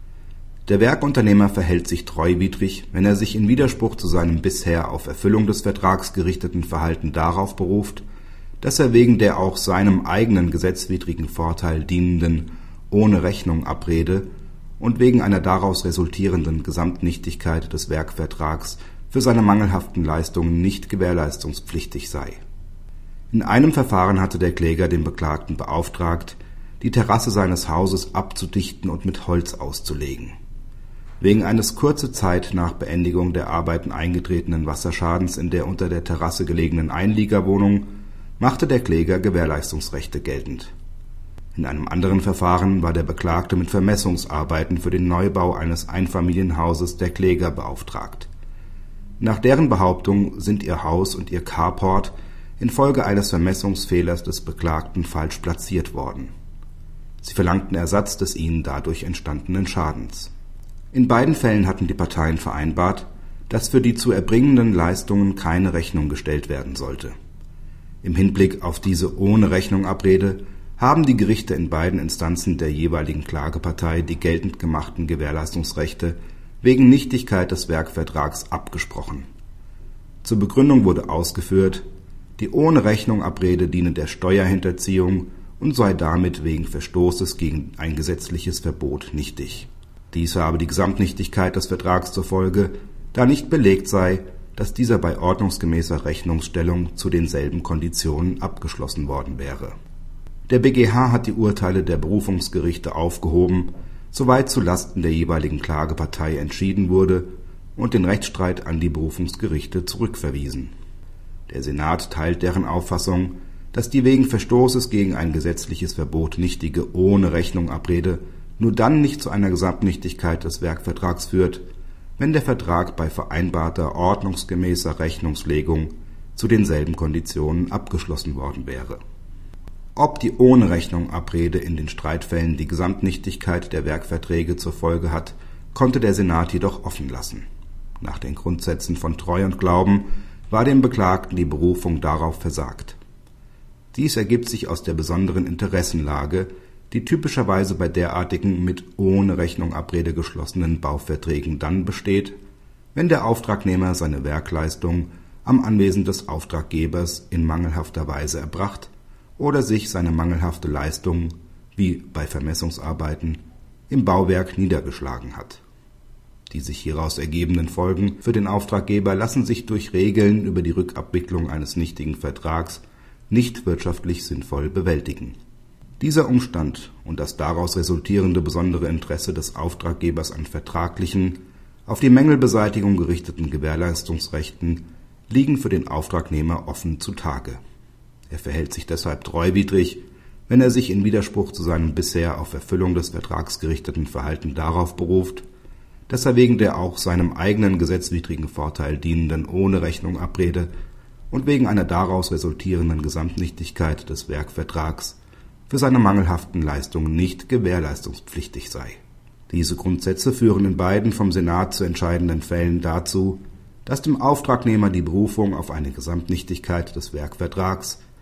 Der Werkunternehmer verhält sich treuwidrig, wenn er sich in Widerspruch zu seinem bisher auf Erfüllung des Vertrags gerichteten Verhalten darauf beruft, dass er wegen der auch seinem eigenen gesetzwidrigen Vorteil dienenden Ohne-Rechnung-Abrede und wegen einer daraus resultierenden Gesamtnichtigkeit des Werkvertrags für seine mangelhaften Leistungen nicht gewährleistungspflichtig sei. In einem Verfahren hatte der Kläger den Beklagten beauftragt, die Terrasse seines Hauses abzudichten und mit Holz auszulegen. Wegen eines kurze Zeit nach Beendigung der Arbeiten eingetretenen Wasserschadens in der unter der Terrasse gelegenen Einliegerwohnung machte der Kläger Gewährleistungsrechte geltend. In einem anderen Verfahren war der Beklagte mit Vermessungsarbeiten für den Neubau eines Einfamilienhauses der Kläger beauftragt. Nach deren Behauptung sind ihr Haus und ihr Carport infolge eines Vermessungsfehlers des Beklagten falsch platziert worden. Sie verlangten Ersatz des ihnen dadurch entstandenen Schadens. In beiden Fällen hatten die Parteien vereinbart, dass für die zu erbringenden Leistungen keine Rechnung gestellt werden sollte. Im Hinblick auf diese Ohne-Rechnung-Abrede haben die Gerichte in beiden Instanzen der jeweiligen Klagepartei die geltend gemachten Gewährleistungsrechte wegen Nichtigkeit des Werkvertrags abgesprochen. Zur Begründung wurde ausgeführt, die Ohne-Rechnung-Abrede diene der Steuerhinterziehung und sei damit wegen Verstoßes gegen ein gesetzliches Verbot nichtig. Dies habe die Gesamtnichtigkeit des Vertrags zur Folge, da nicht belegt sei, dass dieser bei ordnungsgemäßer Rechnungsstellung zu denselben Konditionen abgeschlossen worden wäre. Der BGH hat die Urteile der Berufungsgerichte aufgehoben, soweit zu Lasten der jeweiligen Klagepartei entschieden wurde und den Rechtsstreit an die Berufungsgerichte zurückverwiesen. Der Senat teilt deren Auffassung, dass die wegen Verstoßes gegen ein gesetzliches Verbot nichtige Ohne-Rechnung-Abrede nur dann nicht zu einer Gesamtnichtigkeit des Werkvertrags führt, wenn der Vertrag bei vereinbarter ordnungsgemäßer Rechnungslegung zu denselben Konditionen abgeschlossen worden wäre. Ob die Ohne-Rechnung-Abrede in den Streitfällen die Gesamtnichtigkeit der Werkverträge zur Folge hat, konnte der Senat jedoch offen lassen. Nach den Grundsätzen von Treu und Glauben war dem Beklagten die Berufung darauf versagt. Dies ergibt sich aus der besonderen Interessenlage, die typischerweise bei derartigen mit ohne Rechnung Abrede geschlossenen Bauverträgen dann besteht, wenn der Auftragnehmer seine Werkleistung am Anwesen des Auftraggebers in mangelhafter Weise erbracht oder sich seine mangelhafte Leistung, wie bei Vermessungsarbeiten, im Bauwerk niedergeschlagen hat. Die sich hieraus ergebenden Folgen für den Auftraggeber lassen sich durch Regeln über die Rückabwicklung eines nichtigen Vertrags nicht wirtschaftlich sinnvoll bewältigen dieser Umstand und das daraus resultierende besondere Interesse des Auftraggebers an vertraglichen, auf die Mängelbeseitigung gerichteten Gewährleistungsrechten liegen für den Auftragnehmer offen zutage. Er verhält sich deshalb treuwidrig, wenn er sich in Widerspruch zu seinem bisher auf Erfüllung des Vertrags gerichteten Verhalten darauf beruft, dass er wegen der auch seinem eigenen gesetzwidrigen Vorteil dienenden Ohne-Rechnung-Abrede und wegen einer daraus resultierenden Gesamtnichtigkeit des Werkvertrags für seine mangelhaften Leistungen nicht gewährleistungspflichtig sei. Diese Grundsätze führen in beiden vom Senat zu entscheidenden Fällen dazu, dass dem Auftragnehmer die Berufung auf eine Gesamtnichtigkeit des Werkvertrags